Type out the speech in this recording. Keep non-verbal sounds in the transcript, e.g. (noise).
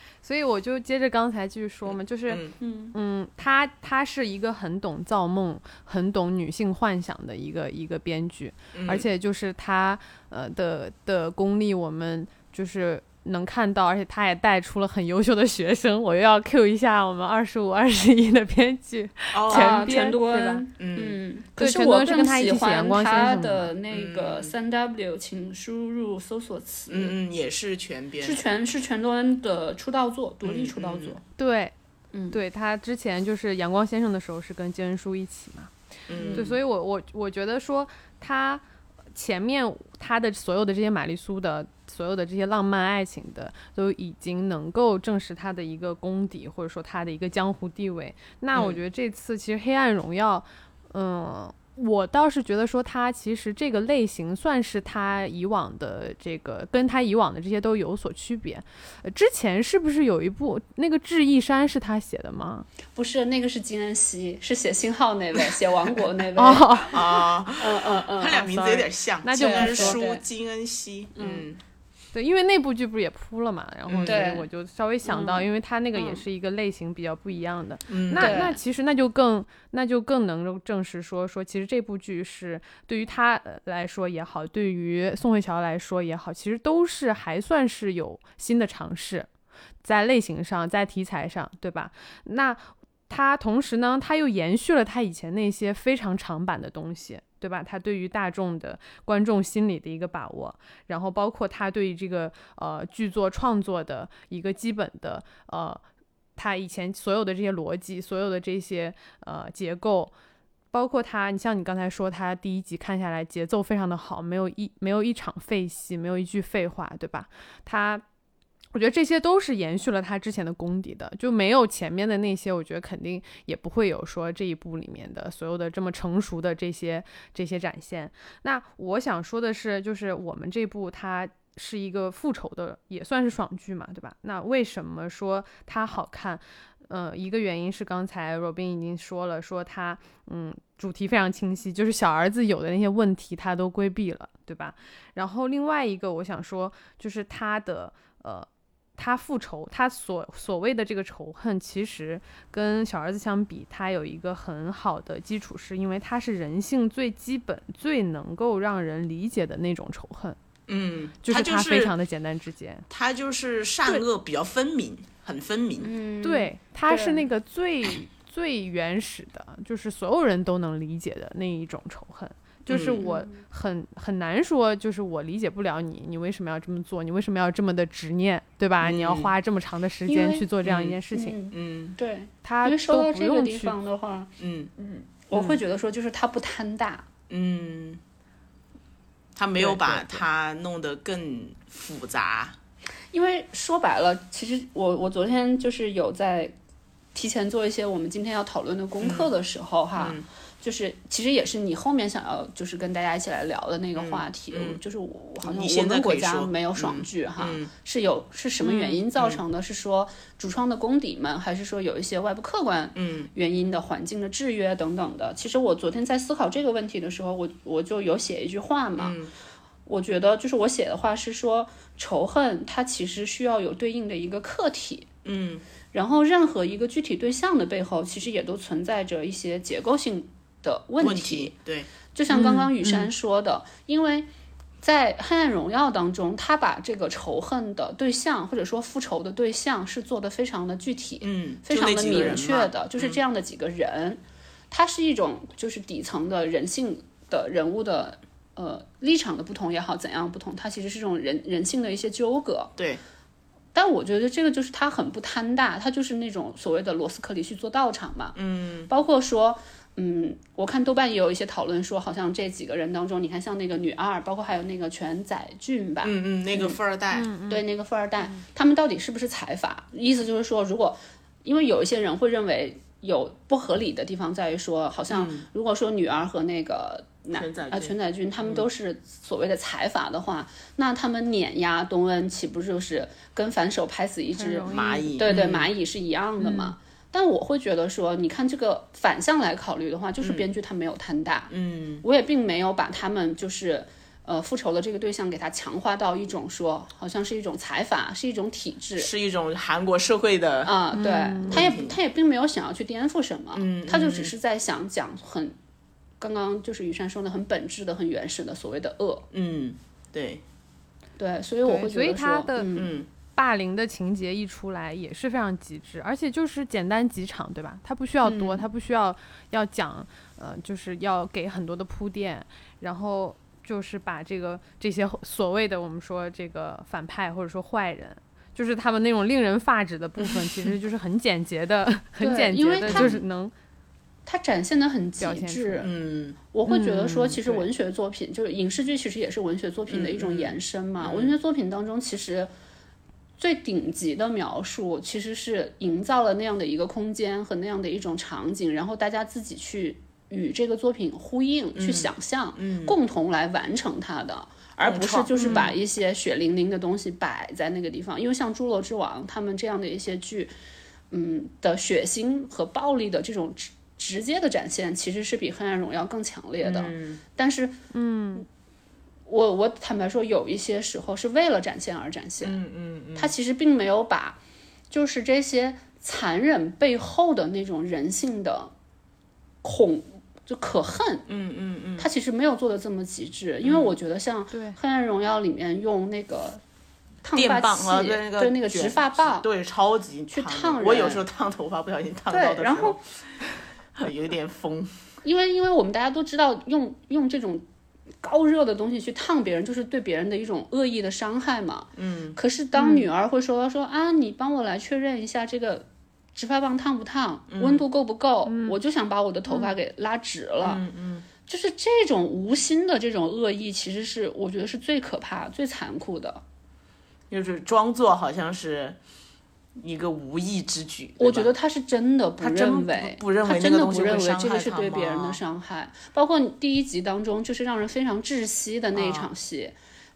所以我就接着刚才继续说嘛，就是嗯嗯嗯，他他是一个很懂造梦、很懂女性幻想的一个一个编剧，嗯，而且就是他呃的的功力，我们就是能看到，而且他也带出了很优秀的学生。我又要 Q 一下我们二十五、二十一的编剧，哦前啊，边陈多对吧恩，嗯嗯，可对是陈多我恩是更跟他一喜起写欢阳光先他生的嗯的那个三 W，请输入搜索词，嗯嗯，也是全编是全是陈多恩的出道作，独嗯立出道作，对，嗯对他之前就是《阳光先生》的时候是跟金恩淑一起嘛，嗯对，所以我我我觉得说他前面他的所有的这些玛丽苏的所有的这些浪漫爱情的，都已经能够证实他的一个功底，或者说他的一个江湖地位。那我嗯觉得这次其实《黑暗荣耀》嗯，我倒是觉得说他其实这个类型算是他以往的这个跟他以往的这些都有所区别。呃之前是不是有一部那个《智异山》是他写的吗？不是那个是金恩熙，是写星号那 (laughs) 位，写王国那位，哦，啊，嗯嗯嗯，他俩名字有点像，那就金不恩说淑对金恩熙，嗯对，因为那部剧不是也扑了嘛，然后嗯所以对我就稍微想到，嗯因为它那个也嗯是一个类型比较不一样的。嗯，那对那其实那就更那就更能够证实说说，其实这部剧是对于他呃来说也好，对于宋慧乔来说也好，其实都是还算是有新的尝试，在类型上，在题材上，对吧？那他同时呢，他又延续了他以前那些非常长板的东西，对吧？他对于大众的观众心理的一个把握，然后包括他对于这个呃剧作创作的一个基本的呃，他以前所有的这些逻辑，所有的这些呃结构。包括他，你像你刚才说，他第一集看下来节奏非常的好，没有一没有一场废戏，没有一句废话，对吧？他，我觉得这些都是延续了他之前的功底的，就没有前面的那些，我觉得肯定也不会有说这一部里面的所有的这么成熟的这些这些展现。那我想说的是，就是我们这部它是一个复仇的，也算是爽剧嘛，对吧？那为什么说它好看？呃，一个原因是刚才 Robin 已经说了，说它嗯主题非常清晰，就是小儿子有的那些问题他都规避了，对吧？然后另外一个我想说，就是他的呃。他复仇，他所所谓的这个仇恨，其实跟小儿子相比，他有一个很好的基础，是因为他是人性最基本、最能够让人理解的那种仇恨。嗯，就他是就他非是常的简单直接，他就是善恶比较分明，很分明，嗯，对，他是对那个最最原始的，就是所有人都能理解的那一种仇恨。就是嗯我很很难说，就是我理解不了你，你为什么要这么做？你为什么要这么的执念，对吧？你要嗯花这么长的时因间为去做这样一嗯件事情，嗯嗯对，他因为说都到不这个用地去方的话，嗯我会觉得说，就是他不贪大，嗯，他没有对把对对它弄得更复杂，因为说白了，其实我我昨天就是有在提前做一些我们今天要讨论的功课的时候哈，嗯就是其实也是你后面想要就是跟大家一起来聊的那个话题，嗯嗯就是我我好像你我现在们国可以家说没有嗯爽剧哈，嗯是有是什么原因造成的？是说主创的功底们，还是说有一些外部客观嗯原因的环境的制约等等的。其实我昨天在思考这个问题的时候，我我就有写一句话嘛，嗯我觉得就是我写的话是说，仇恨它其实需要有对应的一个客体。嗯然后，任何一个具体对象的背后，其实也都存在着一些结构性的问题对，就像刚刚嗯雨珊说的，因为在《黑暗荣耀》当中，他把这个仇恨的对象或者说复仇的对象是做得非常的具体，嗯，非就常那的几个人明嘛嗯确的，就是这样的几个人，他是一种就是底层的人性的人物的呃立场的不同也好，怎样不同，它其实是这种人人性的一些纠葛。对，但我觉得这个就是他很不贪大，他就是那种所谓的罗斯克里去做道场嘛。嗯，包括说，嗯，我看豆瓣也有一些讨论说，好像这几个人当中，你看像那个女二，包括还有那个全宰俊吧，嗯嗯，那个富二代，对那个富二代，他们到底是不是财阀？意思就是说，如果因为有一些人会认为有不合理的地方在于说，好像如果说女儿和那个男全宰啊俊全宰军他们都是所谓的财阀的话，那他们碾压东恩，岂不就是跟反手拍死一很只容易蚂蚁，嗯对对，蚂蚁是一样的嘛。但我会觉得说，你看这个反向来考虑的话，就是编剧他没有贪大，嗯，我也并没有把他们就是呃复仇的这个对象给他强化到一种说好像是一种财阀，是一种体制是一种韩国社会的，啊、对，嗯他也他也并没有想要去颠覆什么，他就只是在想讲很刚刚就是雨珊说的很本质的、很原始的所谓的恶，嗯，对，对，所以我会对觉所得以说，他的嗯嗯，霸凌的情节一出来也是非常极致，而且就是简单几场，对吧？它不需要多，嗯它不需要要讲，呃，就是要给很多的铺垫，然后就是把这个这些所谓的我们说这个反派或者说坏人。就是他们那种令人发指的部分，其实就是很简洁的， (laughs) 很对简因为洁的，他就是能他展现的很极表现出致，嗯，我会觉得说，嗯其实对文学作品、就是影视剧，其实也是文学作品的一种延伸嘛。嗯嗯文学作品当中，其实最顶级的描述，其实是营造了那样的一个空间和那样的一种场景，然后大家自己去与这个作品呼应，嗯去想象，共同来完成它的。而不是创就是把一些血淋淋的东西摆在那个地方，因为像《侏罗之王》他们这样的一些剧，嗯的血腥和暴力的这种直直接的展现，其实是比《黑暗荣耀》更强烈的。但是，嗯，我我坦白说，有一些时候是为了展现而展现。嗯嗯嗯，他其实并没有把就是这些残忍背后的那种人性的恐。就可恨，嗯嗯嗯，他其实没有做的这么极致，因为我觉得像《对黑暗荣耀》里面用那个烫电发棒器，啊，对那个对那个卷直发棒，对，超级去烫烫的。我人有时候烫头发不小心烫到的时候，对然后有点疯，因为因为我们大家都知道用用这种高热的东西去烫别人，就是对别人的一种恶意的伤害嘛。嗯。可是当女儿会说、说啊，你帮我来确认一下这个直发棒烫不烫，嗯温度够不够，我就想把我的头发给拉直了。嗯嗯。就是这种无心的这种恶意，其实是我觉得是最可怕、最残酷的。就是装作好像是一个无意之举。我对吧觉得他是真的不他真认为，不不认为他真那的个东西不认会为伤这个害是他对别人吗的伤害。包括第一集当中，就是让人非常窒息的那一嗯场戏，